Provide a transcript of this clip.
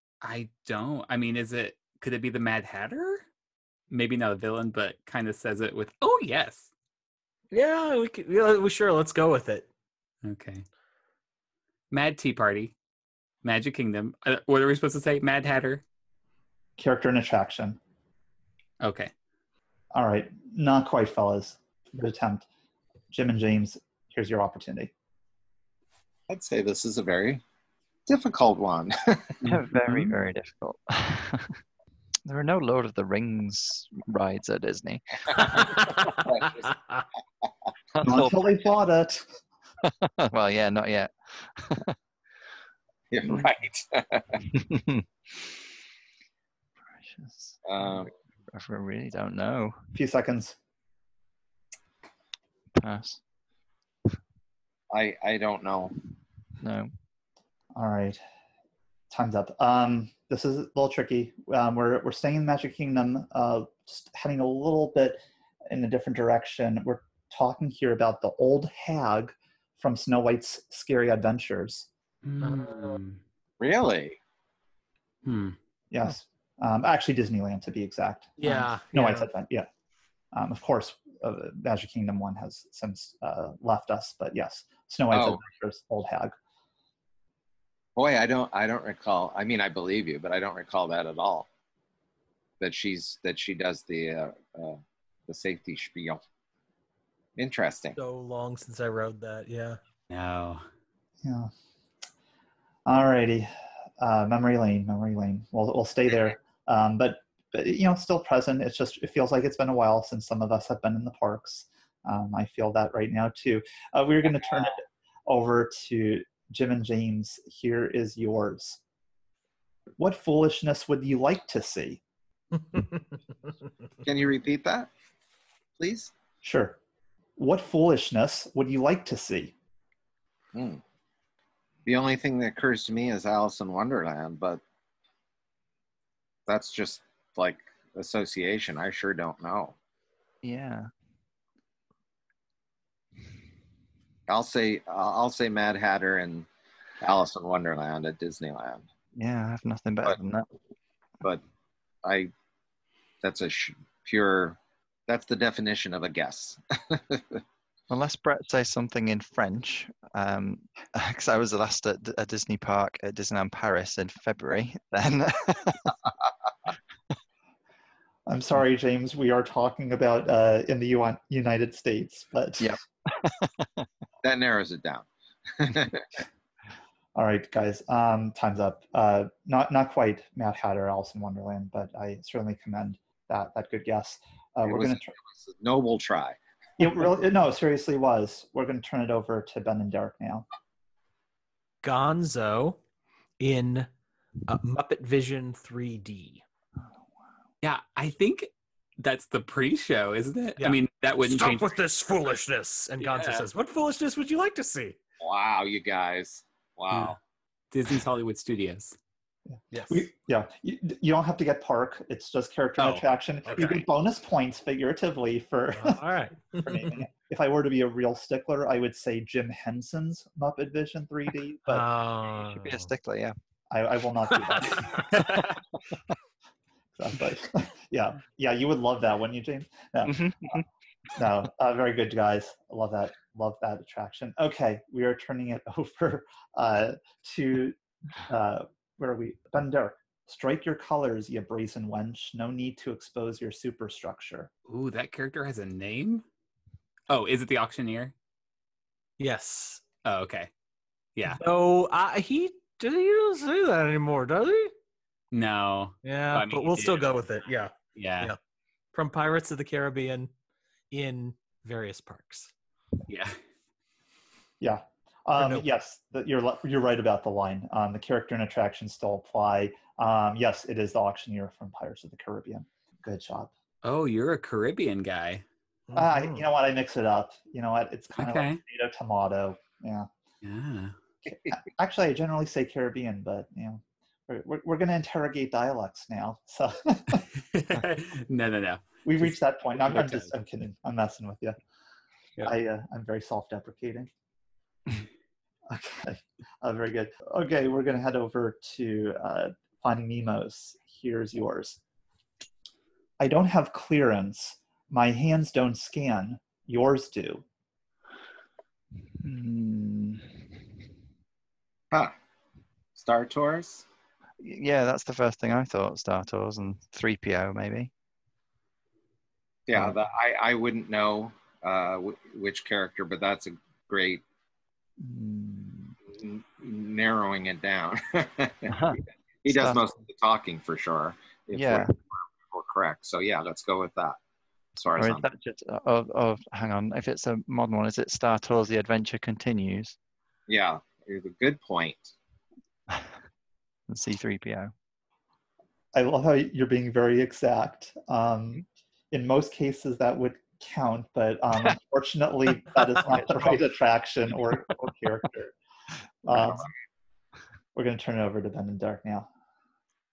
I don't. I mean, is it could it be the Mad Hatter? Maybe not a villain, but kind of says it with oh yes. Yeah, we could, yeah, we sure. Let's go with it. Okay. Mad Tea Party, Magic Kingdom. Uh, what are we supposed to say? Mad Hatter. Character and attraction. Okay. All right. Not quite, fellas. Good attempt. Jim and James, here's your opportunity. I'd say this is a very difficult one. very Mhm. very difficult there are no lord of the rings rides at disney Not until they bought it. well yeah not yet You're Hmm. right. precious um, i really don't know A few seconds. pass I I don't know. no All right, time's up. Um, this is a little tricky. Um, we're we're staying in Magic Kingdom, uh, just heading a little bit in a different direction. We're talking here about the old hag from Snow White's Scary Adventures. Mm. Really? Hmm. Yes, um, actually Disneyland to be exact. Hmm. Um, Yeah. No, yeah. I said that. Yeah. Um, of course, uh, Magic Kingdom one has since uh, left us, but yes, Snow White's Oh. Adventures, Old Hag. Boy, I don't I don't recall. I mean, I believe you, but I don't recall that at all. That she's that she does the uh, uh, the safety spiel. Interesting. So long since I rode that. Yeah. No. Yeah. Alrighty, uh, memory lane, memory lane. We'll we'll stay there, um, but but you know, still present. It's just it feels like it's been a while since some of us have been in the parks. Um, I feel that right now too. Uh, we're going to turn it over to Jim and James. Here is yours. What foolishness would you like to see? Can you repeat that, please? Sure. What foolishness would you like to see? Hmm. The only thing that occurs to me is Alice in Wonderland, but that's just like association. I sure don't know. Yeah. I'll say I'll say Mad Hatter and Alice in Wonderland at Disneyland. Yeah, I have nothing better than that. But I, that's a sh- pure. That's the definition of a guess. Unless Brett says something in French, because I was the last at D- a Disney park at Disneyland Paris in February, then I'm sorry, James. We are talking about uh, in the U- United States, but yeah. that narrows it down. All right, guys. Um, time's up. Uh, not not quite Mad Hatter, Alice in Wonderland, but I certainly commend that that good guess. Uh, It we're was- going to. Tr- Noble try. it really no, it seriously was. We're going to turn it over to Ben and Derek now. Gonzo in uh, Muppet Vision 3D. Yeah, I think that's the pre-show, isn't it? Yeah. I mean, that wouldn't Stop change. with this foolishness. And Gonzo Yeah. says, "What foolishness would you like to see?" Wow, you guys. Wow. Disney's Hollywood Studios. Yes. We, yeah, you, you don't have to get park. It's just character and Oh, attraction. You okay. get bonus points figuratively for. Uh, All right. for naming it. If I were to be a real stickler, I would say Jim Henson's Muppet Vision 3D, but Uh. Oh. be a stickler. Yeah. I, I will not do that. Uh, but yeah, yeah, you would love that, wouldn't you, James? No, Mm-hmm, Uh, Mhm, no, uh, very good, guys. I Love that, love that attraction. Okay, we are turning it over uh, to uh, where are we? Ben Derek. Strike your colors, you brazen wench. No need to expose your superstructure. Ooh, that character has a name. Oh, is it the auctioneer? Yes. Oh, okay. Yeah. So uh, he he doesn't say that anymore, does he? No. Yeah, Well, I mean, but we'll he still did. go with it. Yeah. Yeah. Yeah. From Pirates of the Caribbean in various parks. Yeah. Yeah. Or Um, no. Yes, that you're li- you're right about the line. Um, the character and attraction still apply. Um, yes, it is the auctioneer from Pirates of the Caribbean. Good job. Oh, you're a Caribbean guy. Ah, Mhm. Mm-hmm. you know what? I mix it up. You know what? It's kind of like Okay. tomato tomato. Yeah. Yeah. Actually, I generally say Caribbean, but you know, we're we're, we're going to interrogate dialects now. So no, no, no. we've reached that point. I'm, I'm Okay. just I'm kidding. I'm messing with you. Yeah. I uh, I'm very self-deprecating. okay, uh, very good. Okay, we're gonna head over to uh, Finding Nemo's. Here's yours. I don't have clearance. My hands don't scan. Yours do. Hmm. Huh. Star Tours? Yeah, that's the first thing I thought. Star Tours and 3PO maybe. Yeah, the, I, I wouldn't know uh, wh- which character, but that's a great Hmm. n- narrowing it down. Uh-huh. he does Stuff. most of the talking for sure. If Yeah. We're, if we're correct. So yeah, let's go with that. As far as Or is I'm, that just? Oh, oh, hang on. If it's a modern one, is it Star Tours: The Adventure Continues? yeah, it's a good point. And C3PO. I love how you're being very exact. Um, in most cases, that would count, but um, unfortunately, that is not the right attraction or, or character. Um, we're going to turn it over to Ben and Dark now.